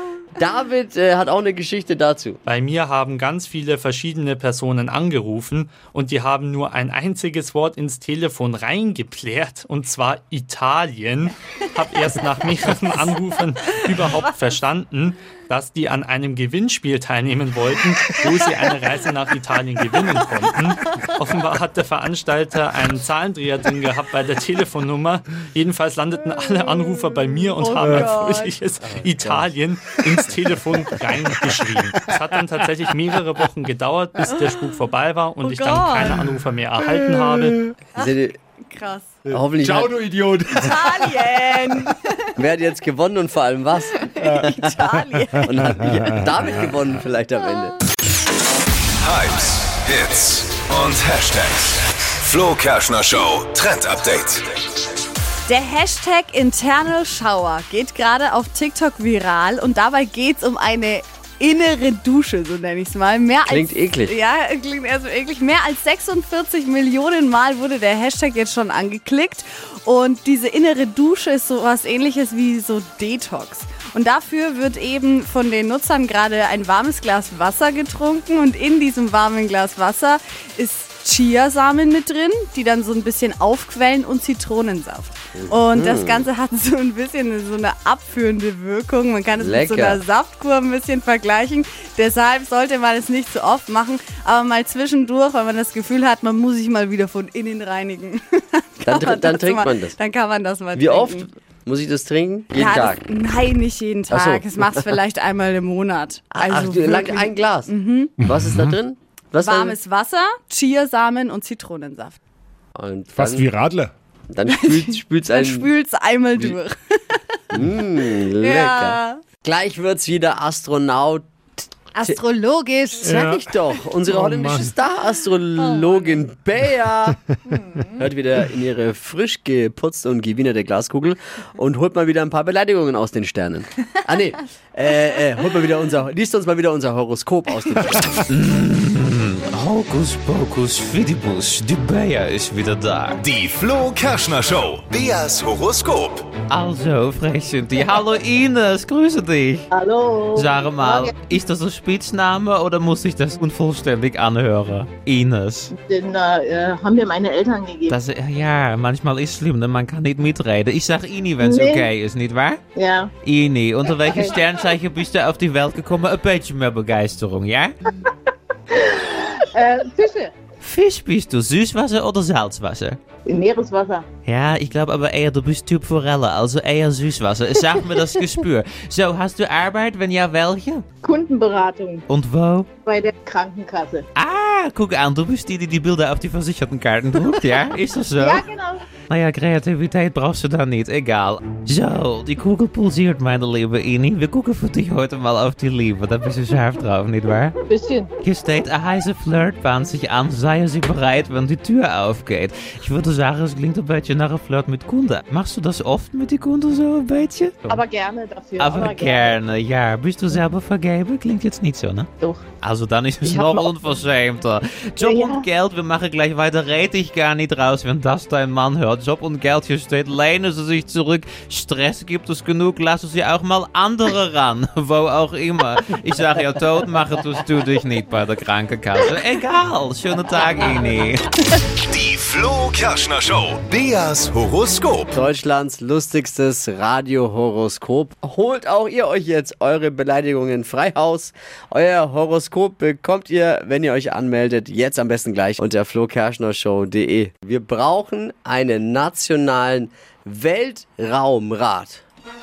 David äh, hat auch eine Geschichte dazu. Bei mir haben ganz viele verschiedene Personen angerufen und die haben nur ein einziges Wort ins Telefon reingeplärt und zwar Italien. Hab erst nach mehreren Anrufen überhaupt verstanden, dass die an einem Gewinnspiel teilnehmen wollten, wo sie eine Reise nach Italien gewinnen konnten. Offenbar hat der Veranstalter einen Zahlendreher drin gehabt bei der Telefonnummer. Jedenfalls landeten alle Anrufer bei mir und haben ein Gott. fröhliches Italien ins Telefon reingeschrieben. Es hat dann tatsächlich mehrere Wochen gedauert, bis der Spuk vorbei war und ich dann Gott. keine Anrufer mehr erhalten habe. Seht ihr, Krass. Hoffentlich Ciao, hat, du Idiot. Italien! wer hat jetzt gewonnen und vor allem was? Italien! Und hat nicht David gewonnen vielleicht am Ende. Hypes, Hits und Hashtags. Flo Kerschner Show Trend Update. Der Hashtag Internal Shower geht gerade auf TikTok viral und dabei geht's um eine innere Dusche, so nenne ich es mal. Mehr Klingt als, eklig. Ja, klingt erstmal eklig. Mehr als 46 Millionen Mal wurde der Hashtag jetzt schon angeklickt. Und diese innere Dusche ist so was ähnliches wie so Detox. Und dafür wird eben von den Nutzern gerade ein warmes Glas Wasser getrunken. Und in diesem warmen Glas Wasser ist Chiasamen mit drin, die dann so ein bisschen aufquellen und Zitronensaft. Und das Ganze hat so ein bisschen so eine abführende Wirkung. Man kann es mit so Lecker. einer Saftkur ein bisschen vergleichen. Deshalb sollte man es nicht so oft machen, aber mal zwischendurch, wenn man das Gefühl hat, man muss sich mal wieder von innen reinigen. Dann, Kann tr- dann das trinkt mal, man das. Dann kann man das mal Wie oft trinken. muss ich das trinken? Jeden ja, Tag. Das, nein, nicht jeden Ach so. Tag. Das machst vielleicht einmal im Monat. Ach, Also du, lang, wirklich Mhm. ein Glas. Was ist da drin? Was war- warmes Wasser, Chiasamen und Zitronensaft. Und dann, Fast wie Radler. Dann spült, spült's einen. Dann spült's einmal durch. Lecker. Ja. Gleich wird's wieder Astronaut. Astrologisch. Sag ich doch. Unsere holländische Oh. Star-Astrologin Bea Mhm. hört wieder in ihre frisch geputzte und gewienerte Glaskugel und holt mal wieder ein paar Beleidigungen aus den Sternen. Ah nee, äh, äh, holt mal wieder unser, liest uns mal wieder unser Horoskop aus den Sternen. Hocus pocus fidibus, die Bea ist wieder da. Die Flo Kerschner Show. Beas Horoskop. Also, Fressendi. Hallo Ines, grüße dich. Hallo. Sag mal, ist das ein Spitzname oder muss ich das unvollständig anhören? Ines. Den äh, äh, haben mir meine Eltern gegeben. Das, ja, manchmal ist es schlimm, denn man kann nicht mitreden. Ich sag Ini, wenn es Nee. okay ist, nicht wahr? ja, Ini, unter welchem Sternzeichen bist du auf die Welt gekommen? Ein bisschen mehr Begeisterung, ja? äh, Fische Fisch bist du, Süßwasser oder Salzwasser? im Meereswasser. Ja, ich glaube aber eher, du bist Typ Forelle, also eher Süßwasser. Es sagt mir das Gespür. So, hast du Arbeit? Wenn ja, welche? Kundenberatung Und wo? bei der Krankenkasse. Ah, guck an, du bist die, die die Bilder auf die Versichertenkarten druckt, ja? Ist das so? Ja, genau. Naja, Kreativität brauchst du da nicht, egal. So, die Kugel pulsiert, meine liebe Ini. Wir gucken für dich heute mal auf die Liebe. Da bist du scharf drauf, nicht wahr? Bisschen. Hier steht, eine heiße Flirt bahnt sich an, sei sie bereit, wenn die Tür aufgeht. Ich würde sagen, es klingt ein bisschen nach einer Flirt mit Kunde. Machst du das oft mit die Kunde so ein bisschen? Aber gerne dafür. Aber gerne, ja. Bist du selber vergeben? Klingt jetzt nicht so, ne? Doch. Also dann ist es Ich hab noch noch- unverschämter. Job Ja. und Geld, wir machen gleich weiter. Red ich gar nicht raus, wenn das dein Mann hört. Job und Geldchen steht, lehnen sie sich zurück. Stress gibt es genug, lassen sie auch mal andere ran, wo auch immer. Ich sage ja, tot machen tust du dich nicht bei der Krankenkasse. Egal, schönen Tag, Ini. Die Flo Kerschner Show. Beas Horoskop. Deutschlands lustigstes Radiohoroskop. Holt auch ihr euch jetzt eure Beleidigungen frei Haus. Euer Horoskop bekommt ihr, wenn ihr euch anmeldet, jetzt am besten gleich unter flokerschnershow.de. Wir brauchen einen nationalen Weltraumrat.